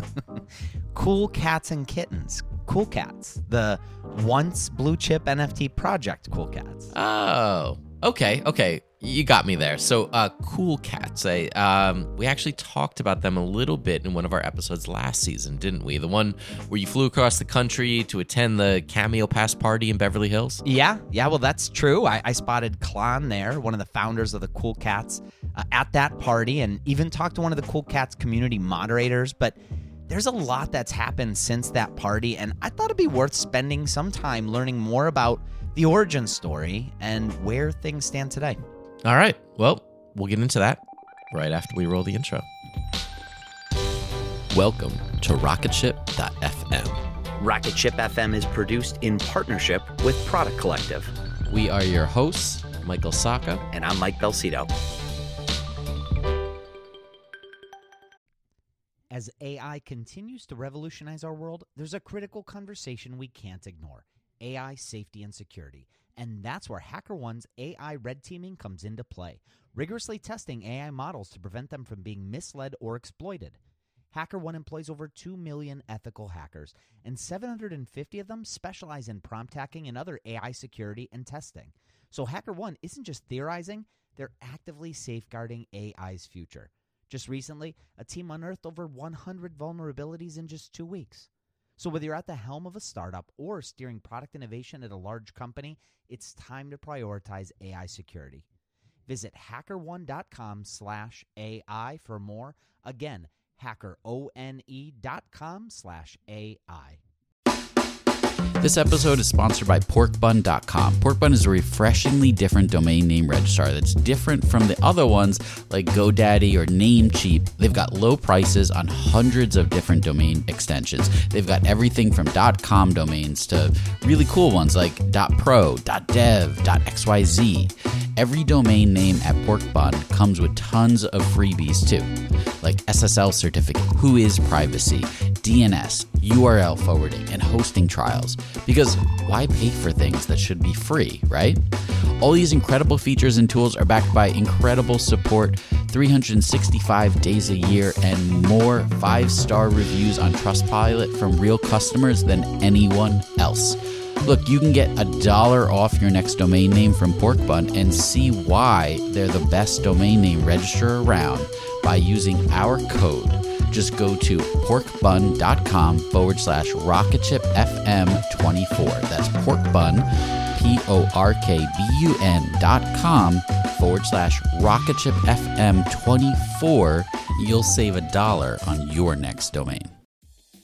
Cool Cats and Kittens. Cool Cats. The once blue chip NFT project Cool Cats. oh, okay, okay. You got me there. So, uh, cool cats. I, um, we actually talked about them a little bit in one of our episodes last season, didn't we? The one where you flew across the country to attend the Cameo Pass party in Beverly Hills. Yeah, yeah, well, that's true. I, I spotted Klon there, one of the founders of the Cool Cats, uh, at that party, and even talked to one of the Cool Cats community moderators. But there's a lot that's happened since that party, and I thought it'd be worth spending some time learning more about the origin story and where things stand today. All right. Well, we'll get into that right after we roll the intro. Welcome to Rocketship.fm. Rocket Ship FM is produced in partnership with Product Collective, We are your hosts, Michael Sacca. and I'm Mike Belsito. As AI continues to revolutionize our world, there's a critical conversation we can't ignore AI safety and security. And that's where HackerOne's AI red teaming comes into play, rigorously testing AI models to prevent them from being misled or exploited. HackerOne employs over 2 million ethical hackers, and 750 of them specialize in prompt hacking and other AI security and testing. So HackerOne isn't just theorizing, they're actively safeguarding AI's future. Just recently, a team unearthed over 100 vulnerabilities in just two weeks. So whether you're at the helm of a startup or steering product innovation at a large company, it's time to prioritize AI security. Visit hackerone.com slash AI for more. Again, hackerone.com slash AI. This episode is sponsored by porkbun.com. Porkbun is a refreshingly different domain name registrar that's different from the other ones like GoDaddy or Namecheap. They've got low prices on hundreds of different domain extensions. They've got everything from .com domains to really cool ones like .pro, .dev, .xyz. Every domain name at Porkbun comes with tons of freebies too, like SSL certificate, WHOIS privacy, DNS, URL forwarding, and hosting trials. Because why pay for things that should be free, right? All these incredible features and tools are backed by incredible support, 365 days a year, and more five star reviews on Trustpilot from real customers than anyone else. Look, you can get a dollar off your next domain name from Porkbun and see why they're the best domain name registrar around by using our code. Just go to porkbun.com forward slash rocketshipfm24. That's porkbun, P O R K B U N dot com forward slash rocketshipfm24. You'll save a dollar on your next domain.